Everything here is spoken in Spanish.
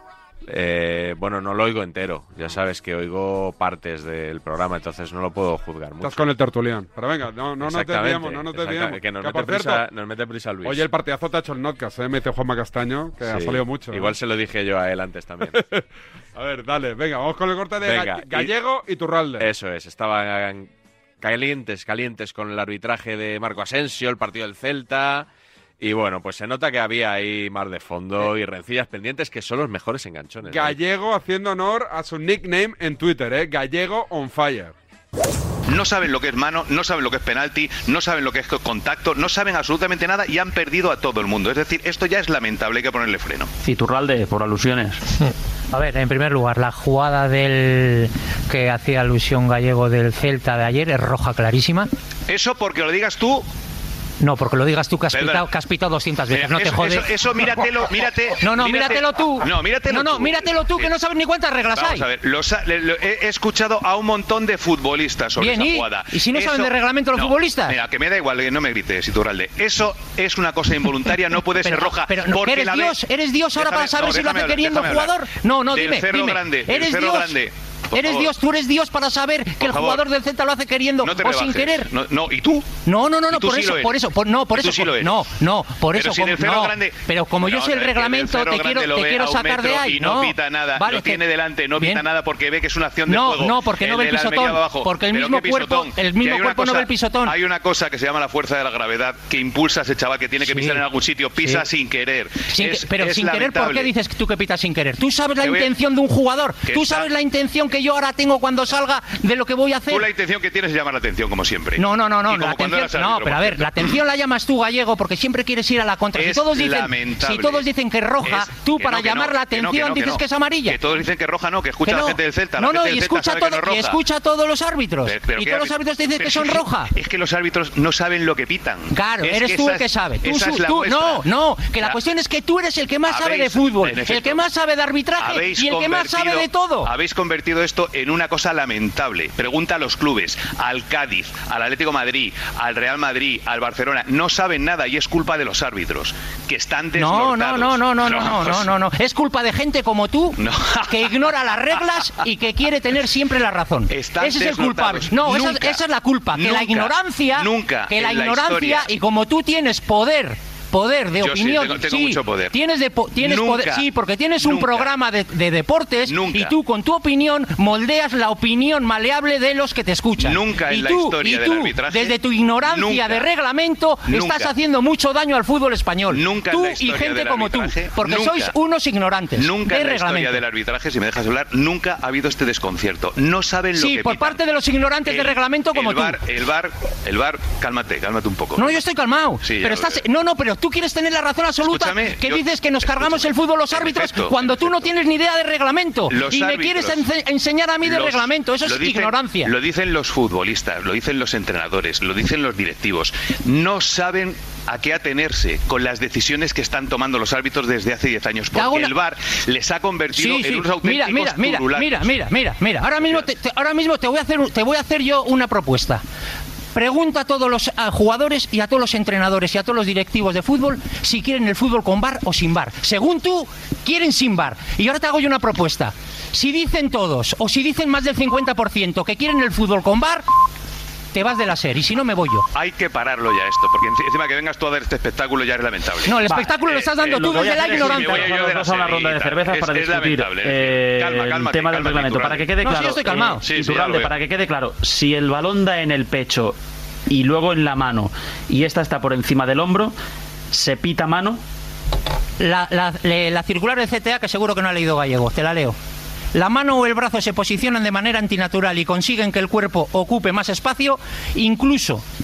Eh, bueno, no lo oigo entero. Ya sabes que oigo partes del programa, entonces no lo puedo juzgar mucho. Estás con el tertulián. Pero venga, no, no nos Exactamente, desviamos, no nos exacta- desviamos. Que nos, Que, mete por prisa, cierto, nos mete prisa Luis. Oye, el partidazo te ha hecho el notcast, ¿eh? Me dice Juanma Castaño, que ha Sí. salido mucho. ¿eh? Igual se lo dije yo a él antes también. A ver, dale, venga, vamos con el corte de Venga, Ga- Gallego y Turralde. Eso es, estaban calientes, calientes con el arbitraje de Marco Asensio, el partido del Celta. Y bueno, pues se nota que había ahí mar de fondo y rencillas pendientes que son los mejores enganchones. ¿eh? Gallego haciendo honor a su nickname en Twitter, ¿eh? Gallego on fire. No saben lo que es mano, no saben lo que es penalti, no saben lo que es contacto, no saben absolutamente nada y han perdido a todo el mundo. Es decir, esto ya es lamentable, hay que ponerle freno. Iturralde, por alusiones. A ver, en primer lugar, la jugada del que hacía alusión gallego del Celta de ayer es roja clarísima. Eso porque lo digas tú. No, porque lo digas tú que has Perdona. Eh, pitado, que has pitado 200 veces, no te eso, jodes. eso- eso míratelo, mírate. No, no, míratelo tú. No, míratelo No, no, tú. míratelo tú, que no sabes ni cuántas reglas Vamos hay. a ver, los ha- le- lo- he he escuchado a un montón de futbolistas sobre Bien, esa ¿y? jugada. ¿Y si no saben de reglamento los futbolistas? Mira, que me da igual, que no me grites, Iturralde. Eso es una cosa involuntaria, no puede ser Pero- roja. pero no, porque ¿eres la ve- Dios? ¿Eres Dios ahora para saber si lo hace déjame hablar, queriendo déjame hablar. jugador? No, no, Del dime, Cerro dime. Grande, del ¿Eres Cerro Dios? grande. Por Eres favor. Dios, tú eres Dios para saber que el favor. jugador del Celta lo hace queriendo No te o "Oh, sin rebajes. querer. No, no, ¿y tú? No, no, no, Y no, tú por, sí eso, lo eres. por eso, por no, por Y tú eso, sí por- lo eres. no, no, por Pero eso, si en el como- Cerro no, Grande- pero como yo No, sé el del Cerro reglamento, te Grande quiero, lo te ve quiero a un sacar de metro ahí, Y no, no, pita nada, vale, lo que- tiene delante, no Bien. pita nada porque ve que es una acción de No, juego. no, porque no ve el del Almería pisotón, va abajo. porque el Pero mismo qué cuerpo- pisotón, el mismo que hay una cuerpo no cosa- ve el pisotón. Hay una cosa que se llama la fuerza de la gravedad que impulsa a ese chaval que tiene que Sí. pisar en algún sitio, pisa sin querer. Sin que- Es- pero es sin querer, ¿por qué lamentable. dices tú que pitas sin querer? Tú sabes la Te voy a- intención de un jugador. Que Tú está- sabes la intención que yo ahora tengo cuando salga de lo que voy a hacer. Tú la intención que tienes es llamar la atención, como siempre. No, no, no, Y no. La como cuando atención- eras árbitro, no, pero a por ver, cierto. la atención la llamas tú, gallego, porque siempre quieres ir a la contra. Si Es todos dicen, lamentable. si todos dicen que es roja, Es- tú que para no, que llamar no, la que no, atención que no, que dices no. que es amarilla. Que todos dicen que es roja, no, que escucha Que a no. la gente del Celta. la No, no, y gente del Celta escucha, sabe todo- que no es y roja. escucha a todos los árbitros. Pero- pero y qué todos los árbitro- árbitros te dicen pero que son es- roja. Es que los árbitros no saben lo que pitan. Claro, Es eres que tú esa el que es- sabe. Tú, esa su- es la tú- nuestra. no, no, que la La- cuestión es que tú eres el que más sabe de Habéis- fútbol, en el efecto. que más sabe de arbitraje Habéis y el que más sabe convertido- de todo. Habéis convertido esto en una cosa lamentable. Pregunta a los clubes, al Cádiz, al Atlético Madrid, al Real Madrid, al Barcelona. No saben nada y es culpa de los árbitros, que están No, desnortados. no, no, no, no, no, no, no, no, no. Es culpa de gente como tú No. que ignora las reglas y que quiere tener siempre la razón. Ese es el culpable. desnortados. No, esa, Nunca, esa es la culpa. Que la nunca, ignorancia. nunca Que la en la ignorancia. historia. y como tú tienes poder. Poder de Yo sí, opinión. tengo- tengo mucho poder. Tienes, de po- tienes Nunca, poder. Sí, porque tienes un nunca. programa de, de deportes Nunca. y tú con tu opinión moldeas la opinión maleable de los que te escuchan. Nunca y en la tú, historia y del tú, arbitraje, Desde tu ignorancia nunca, de reglamento nunca. estás haciendo mucho daño al fútbol español. Nunca en tú la y historia gente del como tú. arbitraje, Porque nunca. sois unos ignorantes. Nunca de en la reglamento. historia del arbitraje, si me dejas hablar, nunca ha habido este desconcierto. No saben lo Sí, que por pitan. parte de los ignorantes de El- reglamento como el bar, tú. El bar, el bar, cálmate, cálmate un poco. No, yo estoy calmado. Sí, ya pero lo estás, veo. no, no, pero tú quieres tener la razón absoluta Escúchame, que yo- dices que nos cargamos el fútbol los árbitros perfecto, cuando tú no tienes ni idea de reglamento Los y me árbitros, quieres ense- enseñar a mí de Los- reglamento. Eso lo es dicen- ignorancia. Lo dicen los futbolistas, lo dicen los entrenadores, lo dicen los directivos. No saben a qué atenerse con las decisiones que están tomando los árbitros desde hace 10 años, Te hago porque una- el VAR les ha convertido Sí, sí. en unos Mira, auténticos mira, mira, turulacos. mira, mira, mira, mira. Ahora mismo te, te- ahora mismo te voy a hacer un- te voy a hacer yo una propuesta. Pregunta a todos los a jugadores y a todos los entrenadores y a todos los directivos de fútbol si quieren el fútbol con bar o sin bar. Según tú, quieren sin bar. Y ahora te hago yo una propuesta. Si dicen todos o si dicen más del 50% que quieren el fútbol con bar, te vas de la serie. Y si no, me voy yo. Hay que pararlo ya esto, porque enci- encima que vengas tú a dar este espectáculo ya es lamentable. No, el espectáculo lo estás dando tú que voy desde a la hacer es- ignorancia. me voy a ir yo de la Vamos a una ronda de serie y tal. cervezas Es- para es discutir lamentable, eh, calma, calma, el tema del calma, reglamento. Iturralde. Para que quede No, sí, claro, yo estoy calmado. eh, Sí, sí, ya lo Iturralde, veo. para que quede claro, si el balón da en el pecho y luego en la mano y esta está por encima del hombro, se pita mano. La, la- le- la circular del CTA, que seguro que no ha leído gallego, te la leo. La mano o el brazo se posicionan de manera antinatural y consiguen que el cuerpo ocupe más espacio, incluso